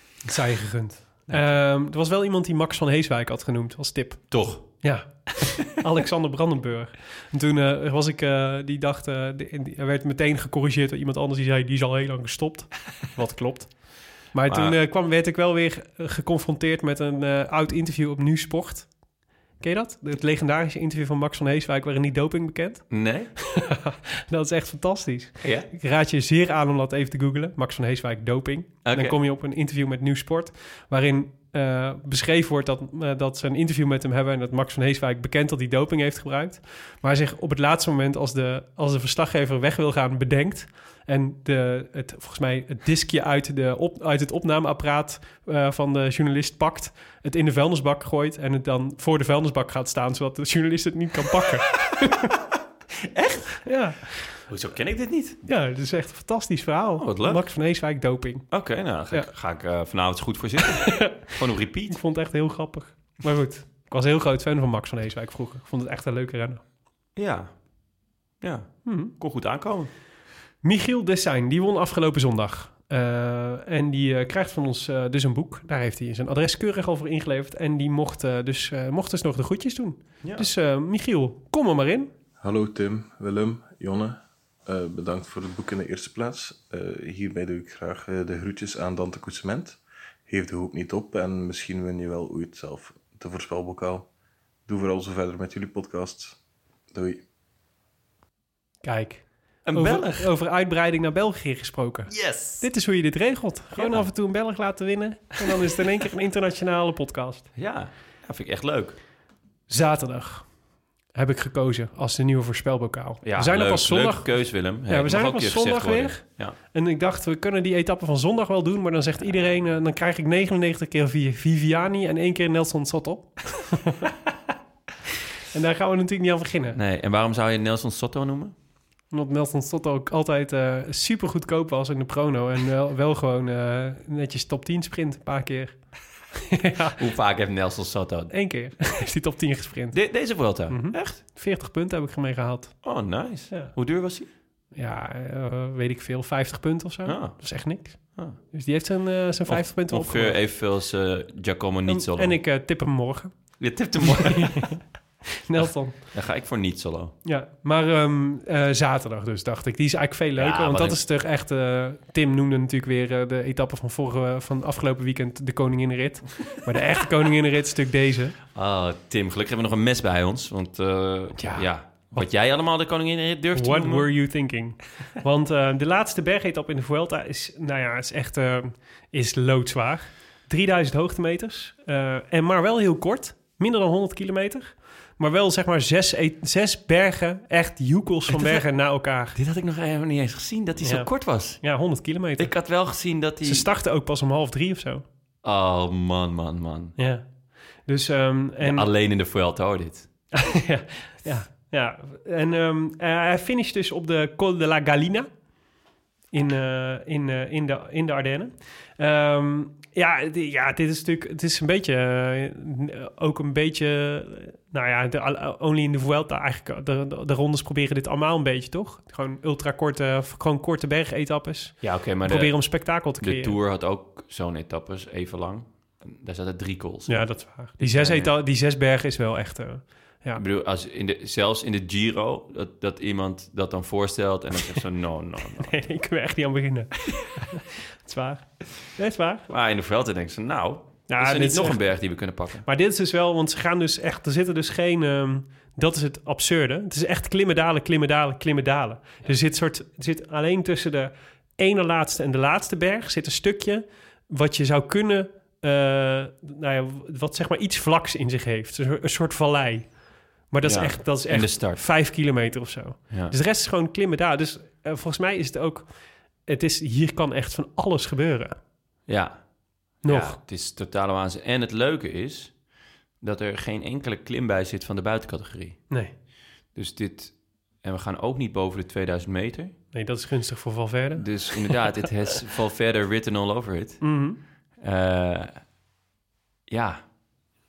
Het zij gegund. Ehm, er was wel iemand die Max van Heeswijk had genoemd als tip. Toch? Ja, Alexander Brandenburg. En toen eh, was ik, eh, die dacht, eh, de- en die- er werd meteen gecorrigeerd door iemand anders die zei, die is al heel lang gestopt. Wat klopt. Maar, Maar- toen eh, kwam, werd ik wel weer eh, geconfronteerd met een eh, oud interview op Nu Sport. Ken je dat? Het legendarische interview van Max van Heeswijk waarin die doping bekend. Nee. Dat is echt fantastisch. Ja? Ik raad je zeer aan om dat even te googlen. Max van Heeswijk doping. Oké. Dan kom je op een interview met Nieuw Sport... waarin eh, beschreven wordt dat, eh, dat ze een interview met hem hebben... en dat Max van Heeswijk bekent dat hij doping heeft gebruikt. Maar zich op het laatste moment als de, als de verslaggever weg wil gaan bedenkt... en de, het, volgens mij het diskje uit, de op, uit het opnameapparaat eh, van de journalist pakt... het in de vuilnisbak gooit en het dan voor de vuilnisbak gaat staan... zodat de journalist het niet kan pakken. Echt? Ja. Hoezo ken ik dit niet? Ja, dat is echt een fantastisch verhaal. Oh, wat leuk. Max van Heeswijk doping. Oké, nou dan ga ik, Ja. ga ik eh, vanavond eens goed voor zitten. Gewoon op repeat. Ik vond het echt heel grappig. Maar goed, ik was een heel groot fan van Max van Heeswijk vroeger. Ik vond het echt een leuke renner. Ja. Ja. Hmm. Kon goed aankomen. Michiel Dessijn, die won afgelopen zondag. Eh, en die eh, krijgt van ons eh, dus een boek. Daar heeft hij zijn adres keurig al voor ingeleverd. En die mocht, eh, dus, eh, mocht dus nog de groetjes doen. Dus eh, Michiel, kom er maar in. Hallo Tim, Willem, Jonne. Eh, bedankt voor het boek in de eerste plaats. Eh, hierbij doe ik graag eh, de groetjes aan Dante Koetsement. Geef de hoop niet op en misschien win je wel ooit zelf de voorspelbokaal. Doe vooral zo verder met jullie podcast. Doei. Kijk, Een Belg. over, over uitbreiding naar België gesproken. Yes. Dit is hoe je dit regelt. Gewoon af en toe een Belg laten winnen. En dan is het in één keer een internationale podcast. Ja. ja, vind ik echt leuk. Zaterdag heb ik gekozen als de nieuwe voorspelbokaal. Ja, we zijn leuk, er pas zondag. Leuke keus, Willem. Ja, we zijn er nog pas zondag weer. Ja. En ik dacht, we kunnen die etappe van zondag wel doen. Maar dan zegt iedereen, eh, dan krijg ik 99 keer Vi- Viviani en één keer Nelson Sot op. en daar gaan we natuurlijk niet aan beginnen. Nee, en waarom zou je Nelson Sotto noemen? Omdat Nelson Sot ook altijd eh super goedkoop was in de prono. En wel, wel gewoon eh, netjes top 10 sprint een paar keer. ja, Hoe vaak heeft Nelson Sotto... één keer heeft hij top 10 gesprint. De- deze Vuelta? Mhm. Echt? 40 punten heb ik ermee gehaald. Oh, nice. Ja. Hoe duur was hij? Ja, eh, weet ik veel, 50 punten of zo. Ah. Dat is echt niks. Ah. Dus die heeft zijn, eh, zijn 50 punten Ongeveer opgehaald. evenveel als eh, Giacomo niet solo. En ik eh, tip hem morgen. Je tipt hem mooi. Nelson. Dan ga ik voor niet solo. Ja, maar ehm, eh, zaterdag dus, dacht ik. Die is eigenlijk veel leuker, Ja, want maar dat ik- is toch echt... eh, Tim noemde natuurlijk weer eh, de etappe van, vorige, van afgelopen weekend de Koninginrit. maar de echte Koninginrit is natuurlijk deze. Oh, Tim, gelukkig hebben we nog een mes bij ons. Want eh, Ja. ja. wat jij allemaal de koningin durft te What noemen. were you thinking? Want eh, de laatste bergetap in de Vuelta is, nou ja, is echt eh, is loodzwaar. 3000 hoogtemeters, eh, en maar wel heel kort, minder dan 100 kilometer. Maar wel zeg maar zes, e- zes bergen, echt joekels van bergen na elkaar. Dit had ik nog helemaal niet eens gezien, dat hij Ja. zo kort was. Ja, 100 kilometer. Ik had wel gezien dat hij... Ze starten ook pas om half drie of zo. Oh, man, man, man. Ja. Dus, ehm, en, ja, Alleen in de Vuelta, hoor, dit. ja, ja, En ehm, eh, hij finisht dus op de Col de la Galina in, eh, in, eh, in, de, in de Ardennen. Ehm, ja, di- ja, dit is natuurlijk, het is een beetje, eh, ook een beetje, eh, nou ja, de, al- only in de Vuelta eigenlijk. eh, De, de, de rondes proberen dit allemaal een beetje, toch? Gewoon ultrakorte, gewoon korte bergetappes. Ja, oké, maar proberen de, om spektakel te de creëren. Tour had ook zo'n etappes, even lang. Daar zaten drie calls. Ja, dat is waar. Die zes, Ja, ja. eta- die zes bergen is wel echt... eh, ja. Ik bedoel, als in de, zelfs in de Giro, dat, dat iemand dat dan voorstelt en dan zegt zo, no, no, no. Nee, ik kan er echt niet aan beginnen. Het is waar. Nee, het is waar. Maar in de Vuelta denken ze, nou, Ja, is er dit niet is nog echt- een berg die we kunnen pakken? Maar dit is dus wel, want ze gaan dus echt, er zitten dus geen, ehm, dat is het absurde. Het is echt klimmen, dalen, klimmen, dalen, klimmen, dalen. Er zit, soort, er zit alleen tussen de ene laatste en de laatste berg zit een stukje wat je zou kunnen, eh, nou ja, wat zeg maar iets vlaks in zich heeft. Dus Een soort- een soort vallei. Maar dat Ja, is echt, dat is en de echt start. vijf kilometer of zo. Ja. Dus de rest is gewoon klimmen daar. Dus eh, volgens mij is het ook, het is, hier kan echt van alles gebeuren. Ja. Nog. Ja, het is totale waanzin. En het leuke is dat er geen enkele klim bij zit van de buitencategorie. Nee. Dus dit... En we gaan ook niet boven de 2000 meter. Nee, dat is gunstig voor Valverde. Dus inderdaad, het has val verder written all over it. Mhm. Eh, ja,